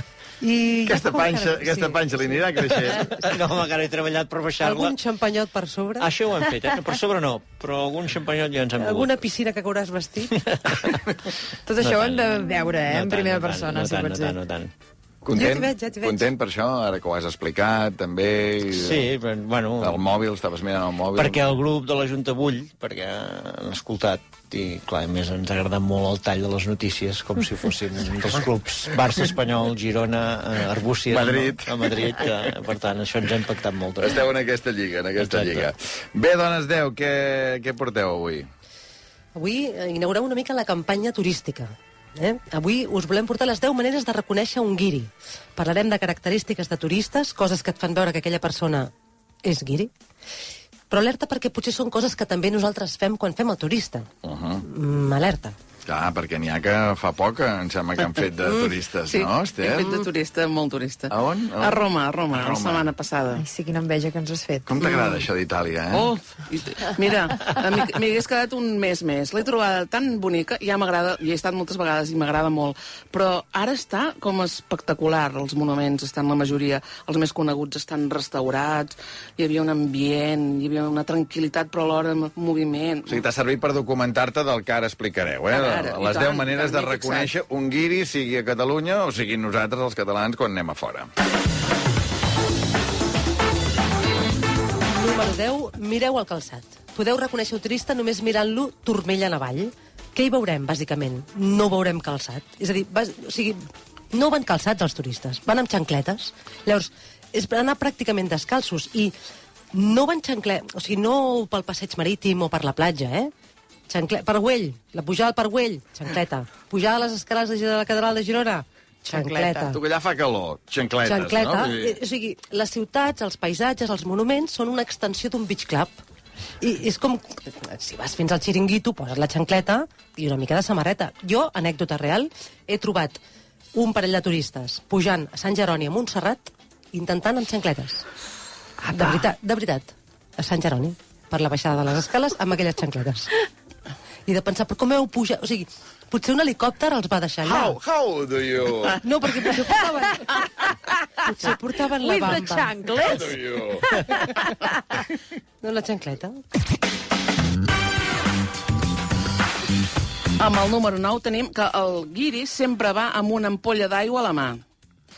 I aquesta com panxa, encara- aquesta panxa li anirà creixent. No, home, que no he treballat per baixar-la. Algun xampanyot per sobre? Això ho hem fet, eh? No, per sobre no, però algun xampanyot ja ens hem Alguna piscina que cauràs vestit? Tot No això ho tant, hem de veure, eh, en primera tant, no persona, si tant, pot no ser. tant, no tant. Content, Ja t'hi veig, ja t'hi veig. Content per això, ara que ho has explicat, també. i- Sí, però, bueno, eh. El mòbil, estaves mirant el mòbil. perquè el grup de la Junta Bull, perquè han escoltat, i clar, a més ens ha agradat molt el tall de les notícies, com si fossin dels clubs Barça, Espanyol, Girona, eh, Arbúcies... Madrid. No? A Madrid, que, per tant, això ens ha impactat molt. Esteu en aquesta lliga, en aquesta Exacte. lliga. Bé, dones 10, què, què porteu avui? Avui eh, inaugurem una mica la campanya turística. Eh? Avui us volem portar les 10 maneres de reconèixer un guiri. Parlarem de característiques de turistes, coses que et fan veure que aquella persona és guiri. Però alerta perquè potser són coses que també nosaltres fem quan fem el turista. Uh -huh. Mm, alerta. Clar, perquè n'hi ha que fa poc, em sembla que han fet de turistes, Sí, no, he Esther? fet de turista, molt turista. A on? A on? A Roma, a Roma, A la Roma. Eh? setmana passada. Ai, sí, quina enveja que ens has fet. Com t'agrada això d'Itàlia, eh? Mm. Oh, i t- mira, a mi- m'hi hagués quedat un mes més. L'he trobada tan bonica, ja m'agrada, hi he estat moltes vegades i m'agrada molt, però ara està com espectacular, els monuments estan la majoria, els més coneguts estan restaurats, hi havia un ambient, hi havia una tranquil·litat, però alhora amb moviment. O sigui, t'ha servit per documentar-te del que ara explicareu, eh? Ara, ara, i Les tant, 10 i maneres de tant, m'he fixat. reconèixer un guiri, sigui a Catalunya o sigui nosaltres, els catalans, quan anem a fora. Número 10, mireu el calçat. Podeu reconèixer un turista només mirant-lo turmella en avall. Què hi veurem, bàsicament? No veurem calçat. És a dir, bas... o sigui, no van calçats els turistes, van amb xancletes. Llavors, és per anar pràcticament descalços i no van xancle... O sigui, no pel passeig marítim o per la platja, eh? Xancle... Parguell, la pujada al Parguell, xancleta. Pujar a les escales de de la catedral de Girona, xancleta. Tu que allà fa calor, xancletes, Xancleta. no? Vull eh, dir- O sigui, les ciutats, els paisatges, els monuments són una extensió d'un beach club. I és com, si vas fins al xiringuito, poses la xancleta i una mica de samarreta. Jo, anècdota real, he trobat un parell de turistes pujant a Sant Jeroni a Montserrat intentant amb xancletes. De veritat, de veritat, a Sant Jeroni, per la baixada de les escales, amb aquelles xancletes. I de pensar, però com heu pujat? O sigui, potser un helicòpter els va deixar How, allà. how do you... No, perquè potser portaven... potser portaven la With the bamba. How do chanclets. you... No, la xancleta. Amb el número 9 tenim que el guiri sempre va amb una ampolla d'aigua a la mà.